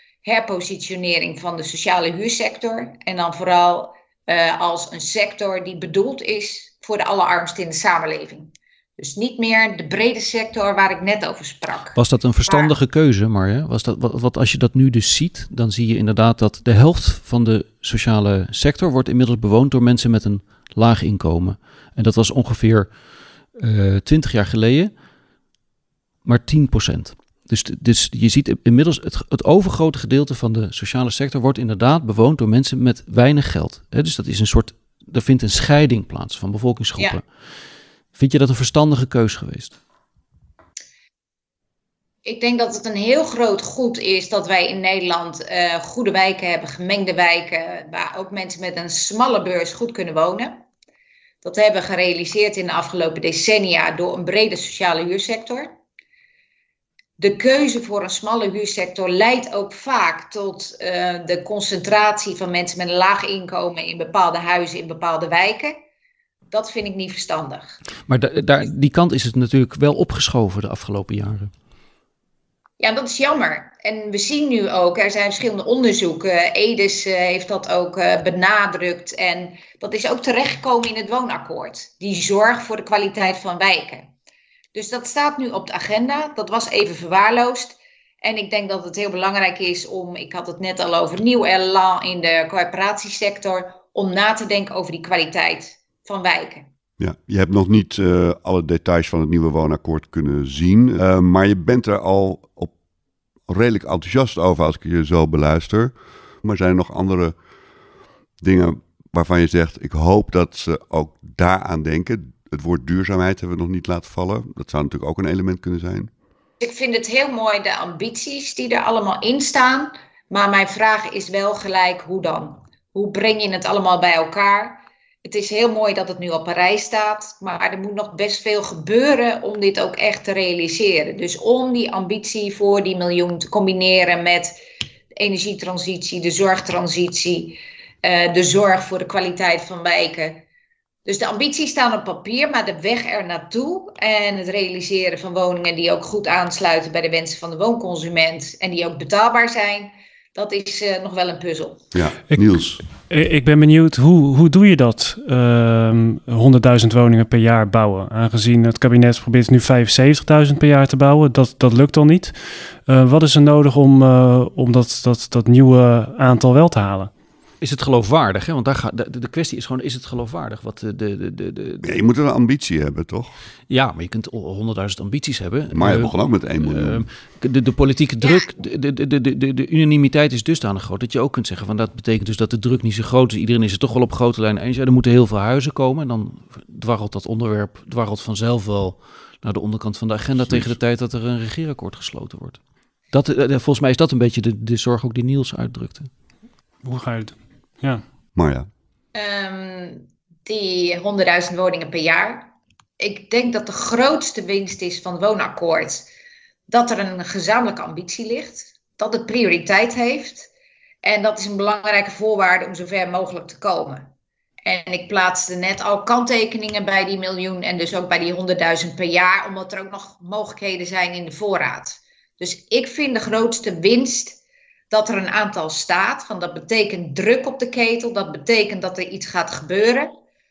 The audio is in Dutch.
herpositionering van de sociale huursector. En dan vooral uh, als een sector die bedoeld is voor de allerarmsten in de samenleving. Dus niet meer de brede sector waar ik net over sprak. Was dat een verstandige keuze, Marja? Was dat, wat, wat, als je dat nu dus ziet, dan zie je inderdaad dat de helft van de sociale sector wordt inmiddels bewoond door mensen met een laag inkomen. En dat was ongeveer uh, eh, 20 jaar geleden maar 10% Dus, dus je ziet inmiddels het, het overgrote gedeelte van de sociale sector wordt inderdaad bewoond door mensen met weinig geld. dus dat is een soort, er vindt een scheiding plaats van bevolkingsgroepen. Ja. Vind je dat een verstandige keus geweest? Ik denk dat het een heel groot goed is dat wij in Nederland uh, goede wijken hebben, gemengde wijken, waar ook mensen met een smalle beurs goed kunnen wonen. Dat hebben we gerealiseerd in de afgelopen decennia door een brede sociale huursector. De keuze voor een smalle huursector leidt ook vaak tot uh, de concentratie van mensen met een laag inkomen in bepaalde huizen, in bepaalde wijken. Dat vind ik niet verstandig. Maar daar, die kant is het natuurlijk wel opgeschoven de afgelopen jaren. Ja, dat is jammer. En we zien nu ook, er zijn verschillende onderzoeken. Edis uh, heeft dat ook uh, benadrukt. En dat is ook terechtgekomen in het woonakkoord. Die zorg voor de kwaliteit van wijken. Dus dat staat nu op de agenda. Dat was even verwaarloosd. En ik denk dat het heel belangrijk is om, ik had het net al over nieuw elan in de corporatiesector, om na te denken over die kwaliteit van wijken. Ja, je hebt nog niet uh, alle details van het nieuwe woonakkoord kunnen zien, uh, maar je bent er al op redelijk enthousiast over als ik je zo beluister. Maar zijn er nog andere dingen waarvan je zegt, ik hoop dat ze ook daaraan denken? Het woord duurzaamheid hebben we nog niet laten vallen. Dat zou natuurlijk ook een element kunnen zijn. Ik vind het heel mooi de ambities die er allemaal in staan. Maar mijn vraag is wel gelijk, hoe dan? Hoe breng je het allemaal bij elkaar? Het is heel mooi dat het nu op Parijs staat, maar er moet nog best veel gebeuren om dit ook echt te realiseren. Dus om die ambitie voor die miljoen te combineren met de energietransitie, de zorgtransitie, uh, de zorg voor de kwaliteit van wijken. Dus de ambities staan op papier, maar de weg er naartoe en het realiseren van woningen die ook goed aansluiten bij de wensen van de woonconsument en die ook betaalbaar zijn, dat is uh, nog wel een puzzel. Ja, Niels. Ik ben benieuwd, hoe, hoe doe je dat? Uh, ehm, 100.000 woningen per jaar bouwen. Aangezien het kabinet probeert nu 75.000 per jaar te bouwen. Dat, dat lukt al niet. Uh, wat is er nodig om, uh, om dat, dat, dat nieuwe aantal wel te halen? Is het geloofwaardig? Hè? Want daar gaat, de, de kwestie is gewoon, is het geloofwaardig? Wat de, de, de, de, ja, je moet een ambitie hebben, toch? Ja, maar je kunt honderdduizend ambities hebben. Maar je uh, begon ook met 1 miljoen. Uh, de, de politieke druk, de, de, de, de, de unanimiteit is dusdanig groot... dat je ook kunt zeggen, van dat betekent dus dat de druk niet zo groot is. Iedereen is er toch wel op grote lijnen eens. Ja, er moeten heel veel huizen komen. En dan dwarrelt dat onderwerp dwarrelt vanzelf wel naar de onderkant van de agenda... tegen de tijd dat er een regeerakkoord gesloten wordt. Dat, eh, volgens mij is dat een beetje de, de zorg ook die Niels uitdrukte. Hoe ga je het doen? Ja. Marja. Ehm, die 100.000 woningen per jaar. Ik denk dat de grootste winst is van het woonakkoord dat er een gezamenlijke ambitie ligt, dat het prioriteit heeft. En dat is een belangrijke voorwaarde om zover mogelijk te komen. En ik plaatste net al kanttekeningen bij die miljoen en dus ook bij die 100.000 per jaar, omdat er ook nog mogelijkheden zijn in de voorraad. Dus ik vind de grootste winst dat er een aantal staat. Want dat betekent druk op de ketel, dat betekent dat er iets gaat gebeuren.